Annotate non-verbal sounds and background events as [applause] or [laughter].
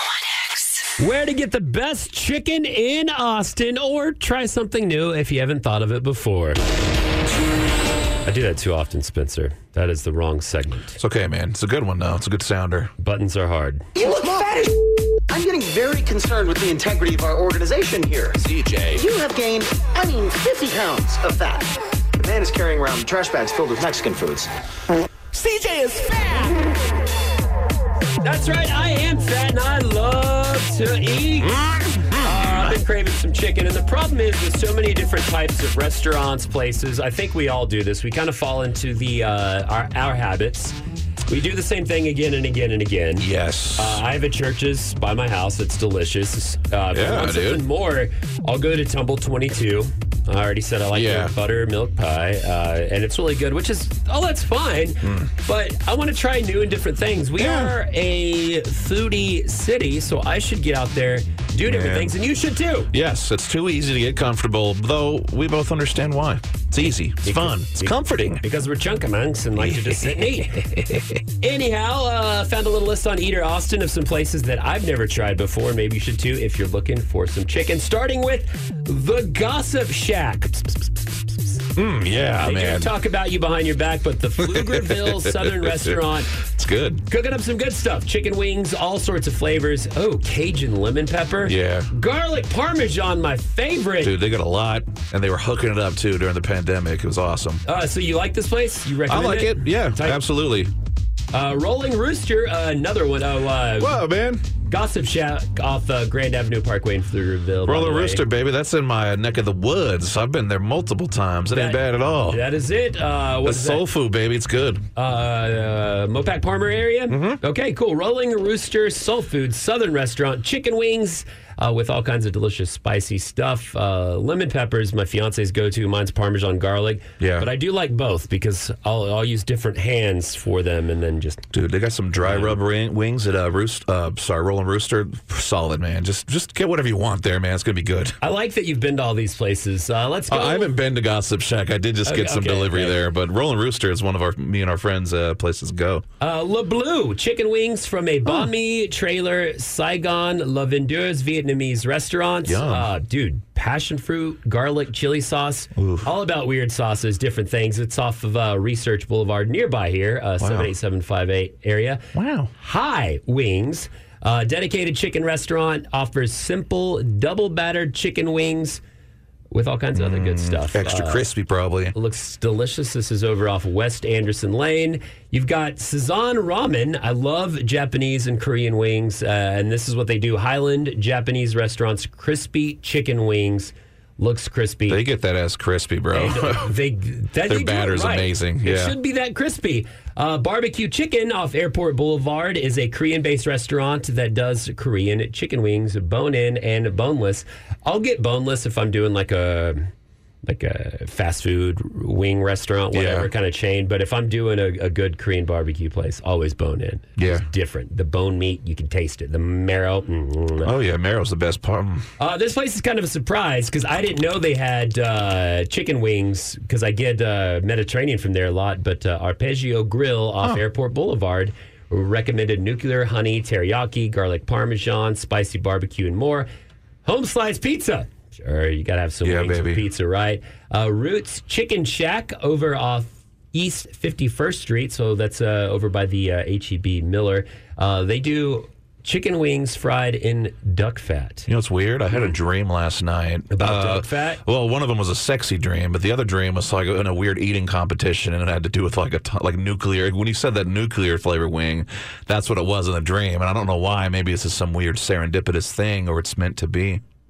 Where to get the best chicken in Austin or try something new if you haven't thought of it before. I do that too often, Spencer. That is the wrong segment. it's okay, man. It's a good one though. It's a good sounder. Buttons are hard. You look fat as I'm getting very concerned with the integrity of our organization here. CJ. You have gained, I mean, 50 pounds of fat. The man is carrying around trash bags filled with Mexican foods. CJ is fat. That's right. I am fat and I love to eat. Uh, I've been craving some chicken, and the problem is with so many different types of restaurants, places. I think we all do this. We kind of fall into the uh, our, our habits. We do the same thing again and again and again. Yes. Uh, I have a church's by my house. It's delicious. Uh, if I Yeah, want dude. something more, I'll go to Tumble 22. I already said I like Yeah. their buttermilk pie, uh, and it's really good, which is, oh, that's fine. But I want to try new and different things. We Hmm. Yeah. are a foodie city, so I should get out there, do different Man. things, and you should too. yes, it's too easy to get comfortable, though we both understand why. It's easy. It's fun. It's comforting. Because we're chunk monks and like to just sit and eat. Anyhow, uh, found a little list on Eater Austin of some places that I've never tried before, and maybe you should too if you're looking for some chicken. Starting with the Gossip Shack. Mm, yeah, They do man. talk about you behind your back, but the [laughs] Pflugerville Southern Restaurant It's good. cooking up some good stuff: chicken wings, all sorts of flavors. Oh, Cajun lemon pepper. Yeah. Garlic parmesan, my favorite. Dude, they got a lot, and they were hooking it up too during the pandemic. It was awesome. Uh, so you like this place? You I recommend like it. Yeah, Type- absolutely. Uh, Rolling Rooster, uh, another one. Oh, uh, Whoa, man. Gossip Shack off uh, Grand Avenue Parkway in Pflugerville. by Roller the way. Rooster, baby. That's in my neck of the woods. I've been there multiple times. It ain't That- bad at all. That is it. Uh, That's what's soul food, baby. It's good. uh, Mopac Palmer area. Mm-hmm. Okay, cool. Rolling Rooster Soul Food Southern Restaurant, chicken wings uh, with all kinds of delicious spicy stuff. Uh, lemon peppers, my fiance's go to. Mine's Parmesan garlic. Yeah. but I do like both because I'll, I'll use different hands for them, and then just Dude, they got some dry rub ring, wings at uh, Roost. Uh, sorry, Rolling Rooster. Solid, man. Just just get whatever you want there, man. It's gonna be good. I like that you've been to all these places. Uh, let's go. Uh, I haven't been to Gossip Shack. I did just Okay, get some okay, delivery okay. there, but Rolling Rooster is one of our me and our friends' uh, places to go. Uh, Le Bleu, chicken wings from a Bami trailer, Saigon, La Vendeur's Vietnamese restaurant. Yum. Uh, dude, passion fruit, garlic, chili sauce. All about weird sauces, different things. It's off of uh, Research Boulevard nearby here, uh, 78758 area. Wow. High Wings, uh, dedicated chicken restaurant, offers simple double battered chicken wings with all kinds of other good stuff. Mm, Extra Uh, crispy, probably. looks delicious. This is over off West Anderson Lane. You've got Sazan Ramen. I love Japanese and Korean wings, uh, and this is what they do: Highland Japanese restaurants, crispy chicken wings. Looks crispy. They get that ass crispy, bro. [laughs] [laughs] They- that- they do it batter's right. amazing, yeah. It should be that crispy. Uh, barbecue Chicken off Airport Boulevard is a Korean-based restaurant that does Korean chicken wings, bone-in and boneless. I'll get boneless if I'm doing like a like a fast food wing restaurant, whatever Yeah. kind of chain. But if I'm doing a, a good Korean barbecue place, always bone-in. Yeah. it's different. The bone meat you can taste it. The marrow. mm. oh yeah, Marrow's the best part. Mm. Uh, this place is kind of a surprise because I didn't know they had uh, chicken wings because I get uh, Mediterranean from there a lot. But uh, Arpeggio Grill off Airport Boulevard recommended nuclear honey teriyaki, garlic parmesan, spicy barbecue, and more. Home slice pizza. Sure, you gotta have some Yeah, wings baby. with pizza, right? Uh, Roots Chicken Shack over off East 51st Street. So that's uh, over by the uh, HEB Miller. Uh, they do chicken wings fried in duck fat. You know, it's weird. I had a Mm. dream last night About duck fat? Uh, Well, one of them was a sexy dream, but the other dream was like in a weird eating competition, and it had to do with like a t- like nuclear. When you said that nuclear flavor wing, that's what it was in the dream, and I don't know why. Maybe this is some weird serendipitous thing, or it's meant to be.